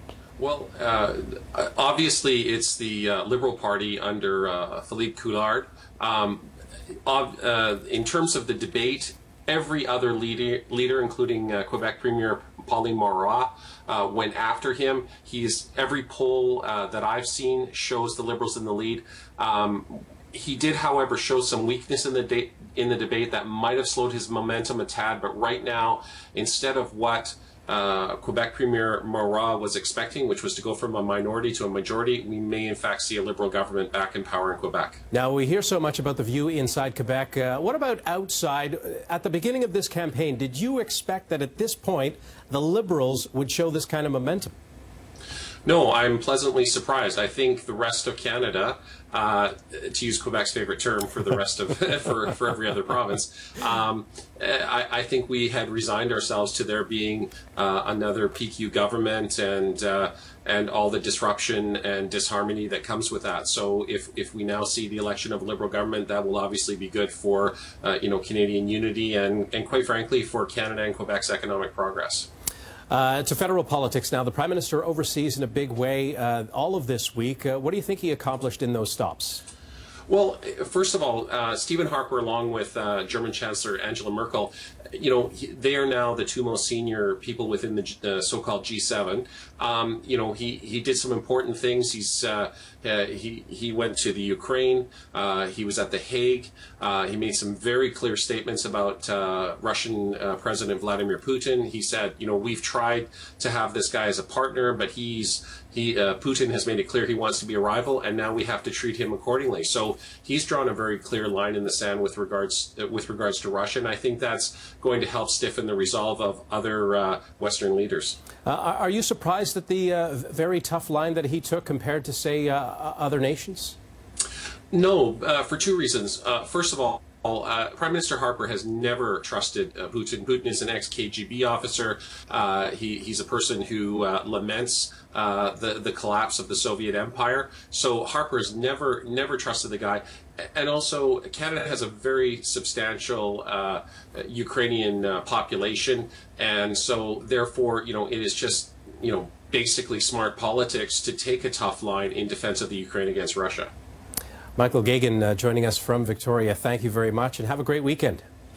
Well, uh, obviously, it's the uh, Liberal Party under uh, Philippe Couillard. Um, in terms of the debate, every other leader, leader including Quebec Premier Pauline Marois, uh, went after him. He's every poll uh, that I've seen shows the Liberals in the lead. Um, he did, however, show some weakness in the in the debate that might have slowed his momentum a tad. But right now, instead of what uh, Quebec Premier Marois was expecting, which was to go from a minority to a majority, we may in fact see a Liberal government back in power in Quebec. Now, we hear so much about the view inside Quebec. Uh, what about outside? At the beginning of this campaign, did you expect that at this point the Liberals would show this kind of momentum? No, I'm pleasantly surprised. I think the rest of Canada, uh, to use Quebec's favorite term for the rest of for, for every other province, um, I, I, think we had resigned ourselves to there being uh, another PQ government and uh, and all the disruption and disharmony that comes with that. So if if we now see the election of a liberal government, that will obviously be good for uh, you know Canadian unity and and quite frankly for Canada and Quebec's economic progress. Uh, to federal politics now. The Prime Minister oversees in a big way uh, all of this week. Uh, what do you think he accomplished in those stops? Well, first of all, uh, Stephen Harper, along with uh, German Chancellor Angela Merkel, you know, they are now the two most senior people within the uh, so-called G7. Um, you know, he, he did some important things. He's uh, uh, he he went to the Ukraine. Uh, he was at the Hague. Uh, he made some very clear statements about Russian President Vladimir Putin. He said, you know, we've tried to have this guy as a partner, but he's he Putin has made it clear he wants to be a rival, and now we have to treat him accordingly. So he's drawn a very clear line in the sand with regards with regards to Russia, and I think that's going to help stiffen the resolve of other uh, Western leaders. Uh, are you surprised at the uh, very tough line that he took compared to, say, uh, other nations? No, uh, for two reasons. Uh, first of all, uh, Prime Minister Harper has never trusted uh, Putin. Putin is an ex-KGB officer. Uh, he, he's a person who uh, laments uh, the the collapse of the Soviet Empire. So Harper has never never trusted the guy. And also, Canada has a very substantial uh, Ukrainian population, and so therefore, you know, it is just you know basically smart politics to take a tough line in defense of the Ukraine against Russia. Michael Geoghegan uh, joining us from Victoria. Thank you very much and have a great weekend.